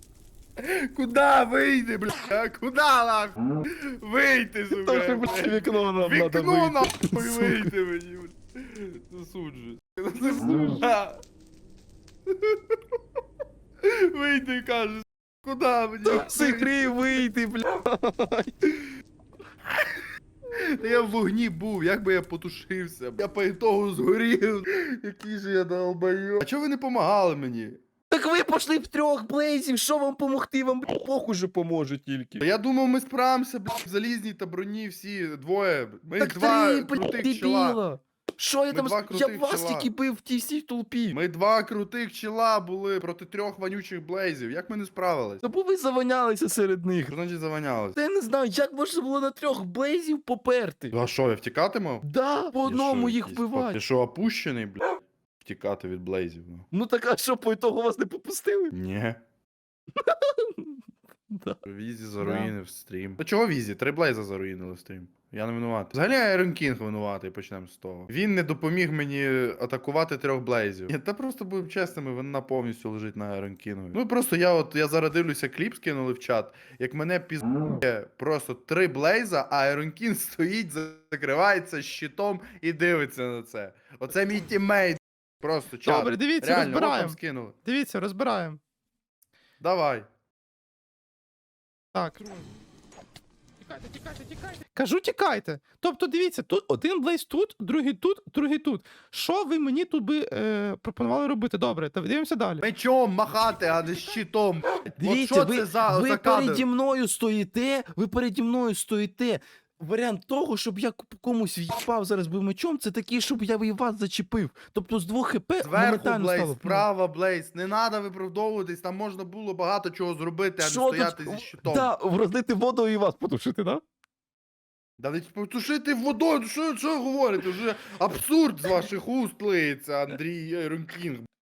Куда вийди, бля? Куда нахуй? Вийти, Там сука. ще, блядь, вікно нам надо Вікно вийти. нахуй вийти мені. бля. Засуджую. Засуджую. Вийди, каже. Куда мені? Ігри вийти, блядь. Та я в вогні був, як би я потушився. Я по ітогу згорів. Який же я долбойоб. А чого ви не помагали мені? Так ви пошли в трьох блейзів, що вам помогти? Вам блядь, Бог уже поможе Та тільки. я думав, ми справимося, блядь, в залізній та броні всі двоє. Ми Так два три, блядь, крутих чола. дебіла. Що я Ми там? два Я крутих вас чола. тільки бив в тій всій толпі. Ми два крутих чола були проти трьох вонючих блейзів. Як ми не справились? Та бо ви завонялися серед них. Що значить заванялось? Та я не знаю, як можна було на трьох блейзів поперти. А що, я втікати мав? Да, по одному їх Я вбивають. що, опущений, блядь? Втікати від блейзів, ну. Ну так а що, по ітогу вас не попустили? Ні. Да. Візі заруїнив стрім. Та чого Візі? Три блейза заруїнили стрім. Я не винуватий. Взагалі Айрон Кінг винуватий, почнемо з того. Він не допоміг мені атакувати трьох блейзів. Ні, та просто будемо чесними, вона повністю лежить на Айрон Кінгу. Ну просто я от я зараз дивлюся, кліп скинули в чат. Як мене пізде просто три блейза, а Айрон Кінг стоїть, закривається щитом і дивиться на це. Оце мій тіммейт. Просто чат. Добре, дивіться, Реально, розбираємо. скинули. Дивіться, розбираємо. Давай. Так. Тікайте, тікайте, тікайте. Кажу, тікайте. Тобто, дивіться, тут один блейз тут, другий тут, другий тут. Що ви мені тут би е, пропонували робити? Добре, та дивимося далі. Мечом махати, а не щитом. От Дивіться, що ви, це за, ви за кадр? переді мною стоїте, ви переді мною стоїте. Варіант того, щоб я комусь в'їбав зараз би мечом, це такий, щоб я і вас зачепив. Тобто з двох хп Зверху моментально Блейз, стало. справа Блейз. Не треба виправдовуватись, там можна було багато чого зробити, а Що не тут? стояти зі щитом. Да, розлити воду і вас потушити, да? Да ведь потушити водою, ну що, що ви говорите? Вже абсурд з ваших уст лиється, Андрій Айронкінг.